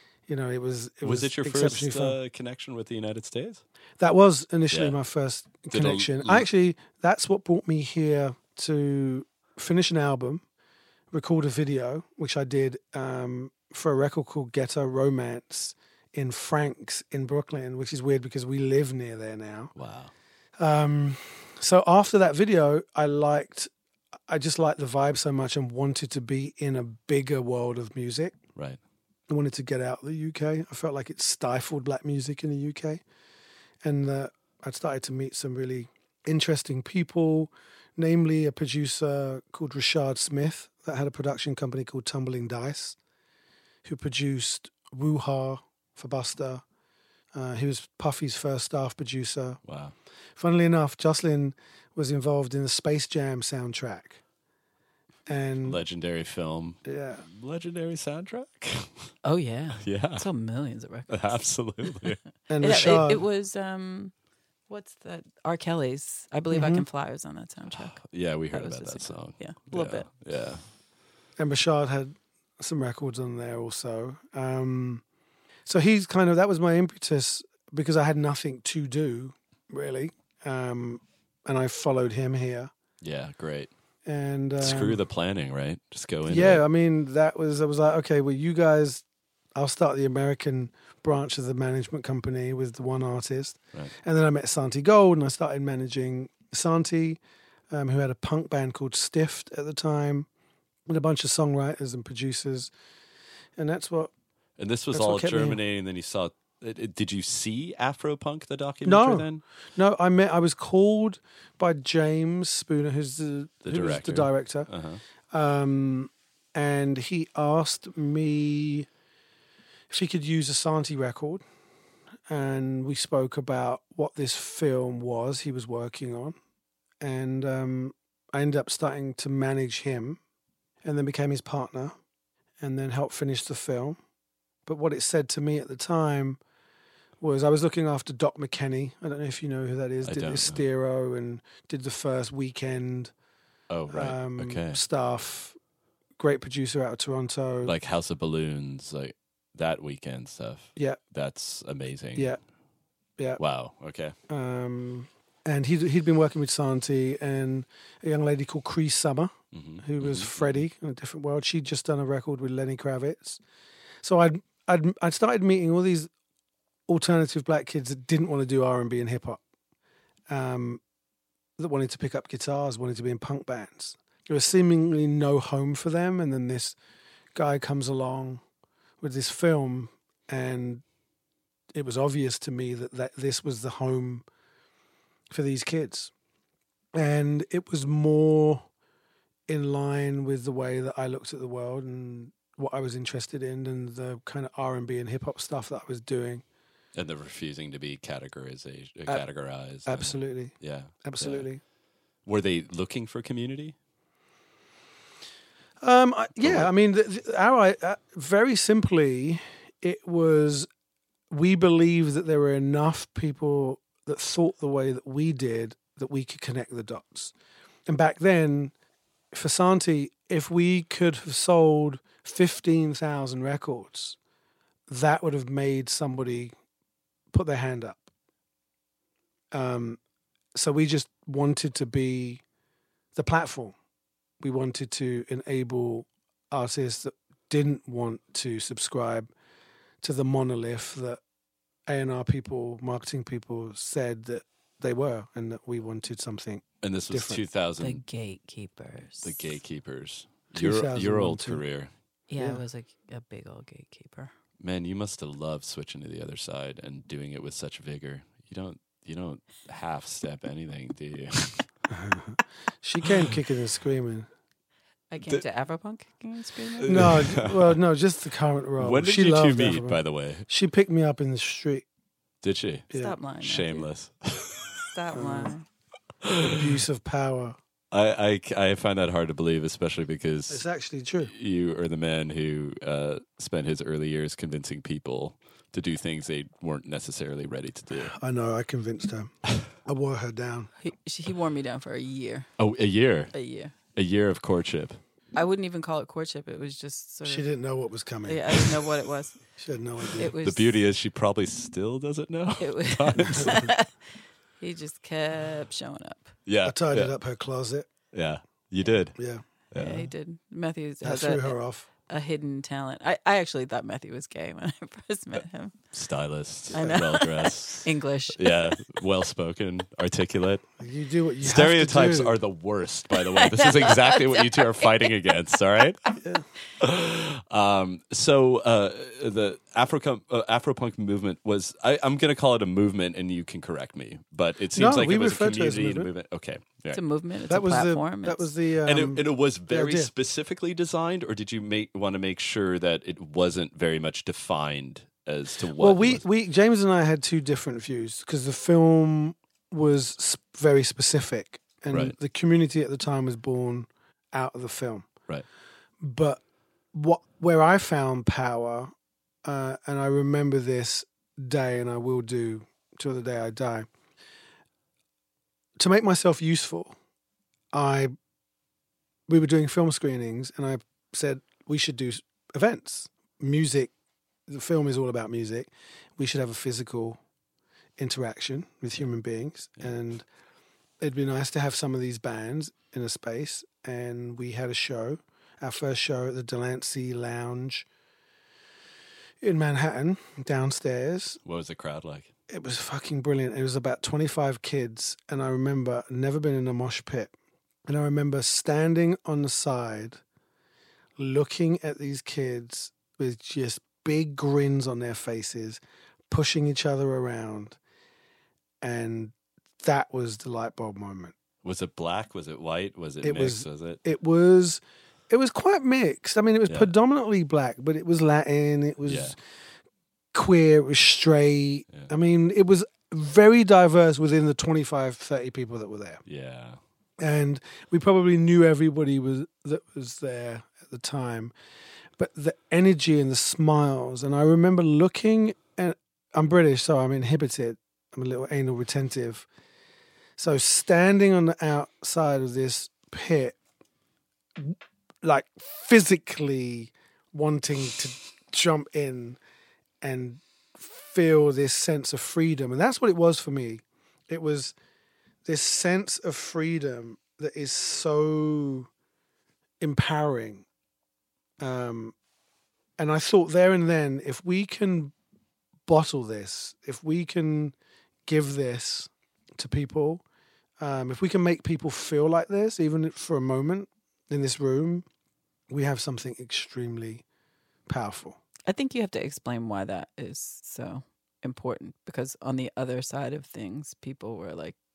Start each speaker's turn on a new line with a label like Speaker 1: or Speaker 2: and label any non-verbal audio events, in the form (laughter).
Speaker 1: you know, it was it
Speaker 2: was,
Speaker 1: was,
Speaker 2: it your first uh, connection with the United States?
Speaker 1: That was initially
Speaker 2: Yeah.
Speaker 1: my first
Speaker 2: a
Speaker 1: connection. Actually, that's what brought me here to finish an album, record a video, which I did um, for a record called Ghetto Romance in Franks in Brooklyn, which is weird because we live near there now.
Speaker 2: Wow.
Speaker 1: Um, so after that video, I liked, I just liked the vibe so much and wanted to be in a bigger world of music.
Speaker 2: Right.
Speaker 1: I wanted to get out of the UK. I felt like it stifled black music in the UK. And uh, I'd started to meet some really interesting people, namely a producer called Rashad Smith that had a production company called Tumbling Dice, who produced Woo Ha for Busta. Uh, he was Puffy's first staff producer.
Speaker 2: Wow.
Speaker 1: Funnily enough, Jocelyn was involved in the Space Jam soundtrack. And
Speaker 2: Legendary film.
Speaker 1: yeah,
Speaker 2: Legendary soundtrack.
Speaker 3: Oh yeah, (laughs)
Speaker 2: yeah.
Speaker 3: I saw millions of records.
Speaker 2: Absolutely. (laughs)
Speaker 1: and
Speaker 3: Yeah,
Speaker 1: Rashad.
Speaker 3: it, it was um, what's that? R. Kelly's. I believe I
Speaker 1: Mhm.
Speaker 3: Can Fly was on that soundtrack. (sighs)
Speaker 2: Yeah, we heard
Speaker 3: That was
Speaker 2: about
Speaker 3: a
Speaker 2: that song.
Speaker 3: Yeah, a little
Speaker 2: yeah.
Speaker 3: bit.
Speaker 2: Yeah.
Speaker 1: and Rashad had some records on there also. Um, so he's kind of that was my impetus because I had nothing to do really, um, and I followed him here.
Speaker 2: Yeah. Great.
Speaker 1: And um,
Speaker 2: Screw the planning, right? Just go in.
Speaker 1: yeah. I mean, that was I was like, okay, well, you guys, I'll start the American branch of the management company with the one artist,
Speaker 2: Right.
Speaker 1: and then I met Santi Gold, and I started managing Santi, um, who had a punk band called Stiffed at the time, with a bunch of songwriters and producers, and that's what
Speaker 2: And this was all germinating. Then you saw. Did you see Afropunk the documentary?
Speaker 1: No.
Speaker 2: Then
Speaker 1: No, I met. I was called by James Spooner, who's the,
Speaker 2: The
Speaker 1: who
Speaker 2: director.
Speaker 1: the director,
Speaker 2: uh huh.
Speaker 1: um, and he asked me if he could use a Santi record, and we spoke about what this film was he was working on, and um, I ended up starting to manage him, and then became his partner, and then helped finish the film. But what it said to me at the time was I was looking after Doc McKinney. I don't know if you know who that is.
Speaker 2: I
Speaker 1: did. Esthero and did the first Weeknd
Speaker 2: Oh right.
Speaker 1: um,
Speaker 2: okay.
Speaker 1: stuff. Great producer out of Toronto.
Speaker 2: Like House of Balloons, like that Weeknd stuff.
Speaker 1: yeah,
Speaker 2: That's amazing.
Speaker 1: yeah. Yeah.
Speaker 2: Wow. Okay.
Speaker 1: Um, and he'd, he'd been working with Santi and a young lady called Cree Summer,
Speaker 2: hmm
Speaker 1: who was Freddie in a different world. She'd just done a record with Lenny Kravitz. So I'd, I'd, I'd started meeting all these alternative black kids that didn't want to do R&B and hip hop. Um, that wanted to pick up guitars, wanted to be in punk bands. There was seemingly no home for them. And then this guy comes along with this film, and it was obvious to me that, that this was the home for these kids. And it was more in line with the way that I looked at the world and what I was interested in and the kind of R&B and hip hop stuff that I was doing.
Speaker 2: And the refusing to be categorized.
Speaker 1: Ab-
Speaker 2: categorized. and-
Speaker 1: Absolutely.
Speaker 2: yeah.
Speaker 1: Absolutely.
Speaker 2: Were they looking for community?
Speaker 1: Um, I, yeah, I mean, our uh, very simply, it was we believed that there were enough people that thought the way that we did that we could connect the dots. And back then, for Santi, if we could have sold fifteen thousand records, that would have made somebody put their hand up. Um, so we just wanted to be the platform we wanted to enable artists that didn't want to subscribe to the monolith that A&R people, marketing people said that they were and that we wanted something.
Speaker 2: And this was
Speaker 1: Different.
Speaker 2: 2000.
Speaker 3: The gatekeepers.
Speaker 2: The gatekeepers. Your, your old career.
Speaker 3: Yeah,
Speaker 1: Yeah.
Speaker 3: it was like a big old gatekeeper.
Speaker 2: Man, you must have loved switching to the other side and doing it with such vigor. You don't you don't half step anything, do you? (laughs)
Speaker 1: She came (sighs) kicking and screaming.
Speaker 3: I came to Afropunk kicking and screaming. (laughs)
Speaker 1: No, well, no, just the current role.
Speaker 2: when did
Speaker 1: she
Speaker 2: you two
Speaker 1: loved
Speaker 2: meet,
Speaker 1: Afro-
Speaker 2: by the way?
Speaker 1: She picked me up in the street.
Speaker 2: Did she?
Speaker 1: Yeah.
Speaker 3: Stop lying.
Speaker 2: Shameless.
Speaker 3: Stop lying.
Speaker 1: Abuse of power.
Speaker 2: I, I, I find that hard to believe, especially because
Speaker 1: It's actually true.
Speaker 2: you are the man who uh, spent his early years convincing people to do things they weren't necessarily ready to do.
Speaker 1: I know. I convinced her. I wore her down.
Speaker 3: He, she- he wore me down for a year.
Speaker 2: Oh, a year,
Speaker 3: A year.
Speaker 2: a year of courtship.
Speaker 3: I wouldn't even call it courtship. It was just sort of.
Speaker 1: She didn't know what was coming.
Speaker 3: Yeah, I didn't know what it was. (laughs)
Speaker 1: She had no idea.
Speaker 3: It was
Speaker 2: The beauty is, she probably still doesn't know.
Speaker 3: It was. (laughs) (laughs) he just kept showing up.
Speaker 2: Yeah,
Speaker 1: I tidied
Speaker 2: yeah,
Speaker 1: up her closet.
Speaker 2: Yeah, you did.
Speaker 1: Yeah,
Speaker 3: Yeah,
Speaker 2: Yeah.
Speaker 3: he did. Matthew
Speaker 1: I
Speaker 3: has uh,
Speaker 1: threw
Speaker 3: a,
Speaker 1: her off.
Speaker 3: A hidden talent. I, I actually thought Matthew was gay when (laughs) I first met him.
Speaker 2: Stylist,
Speaker 3: I know.
Speaker 2: well dressed. (laughs)
Speaker 3: English.
Speaker 2: yeah, well spoken, articulate.
Speaker 1: You do what you
Speaker 2: Stereotypes
Speaker 1: have to do.
Speaker 2: are the worst, by the (laughs) way. This is exactly what you two are fighting against. All right. Um, so uh, the Afro uh, Afropunk movement was. I, I'm going to call it a movement, and you can correct me. But it seems
Speaker 1: No,
Speaker 2: like
Speaker 1: we
Speaker 2: it was a
Speaker 1: refer to it as a
Speaker 2: community and a
Speaker 1: movement.
Speaker 2: movement. Okay. Yeah.
Speaker 3: It's a movement. It's
Speaker 1: That
Speaker 3: a
Speaker 1: was
Speaker 3: platform.
Speaker 1: the that was the um,
Speaker 2: and, it, and it was very specifically designed, or did you make want to make sure that it wasn't very much defined as to what?
Speaker 1: well, we
Speaker 2: was?
Speaker 1: we James and I had two different views because the film was very specific, and
Speaker 2: Right.
Speaker 1: the community at the time was born out of the film.
Speaker 2: Right.
Speaker 1: But what where I found power, uh, and I remember this day, and I will do till the day I die. To make myself useful, I we were doing film screenings, and I said we should do events, music. The film is all about music. We should have a physical interaction with human beings,
Speaker 2: Yeah.
Speaker 1: and it'd be nice to have some of these bands in a space. And we had a show, our first show at the Delancey Lounge in Manhattan, downstairs
Speaker 2: what was the crowd like?
Speaker 1: It was fucking brilliant. It was about 25 kids, and I remember never been in a mosh pit. And I remember standing on the side, looking at these kids with just big grins on their faces, pushing each other around. And that was the light bulb moment.
Speaker 2: Was it black? Was it white? Was it,
Speaker 1: It
Speaker 2: mixed?
Speaker 1: was-
Speaker 2: Was, it?
Speaker 1: It was. It was quite mixed. I mean, it was
Speaker 2: Yeah.
Speaker 1: predominantly black, but it was Latin. It was
Speaker 2: Yeah.
Speaker 1: Queer. It was straight.
Speaker 2: Yeah.
Speaker 1: I mean, it was very diverse within the 25, 30 people that were there.
Speaker 2: Yeah.
Speaker 1: And we probably knew everybody was that was there at the time. But the energy and the smiles, and I remember looking and I'm British, so I'm inhibited. I'm a little anal retentive. So standing on the outside of this pit, like physically wanting to jump in and feel this sense of freedom. And that's what it was for me. It was this sense of freedom that is so empowering. Um, and I thought there and then, if we can bottle this, if we can give this to people, um, if we can make people feel like this, even for a moment in this room, we have something extremely powerful.
Speaker 3: I think you have to explain why that is so important because on the other side of things, people were like,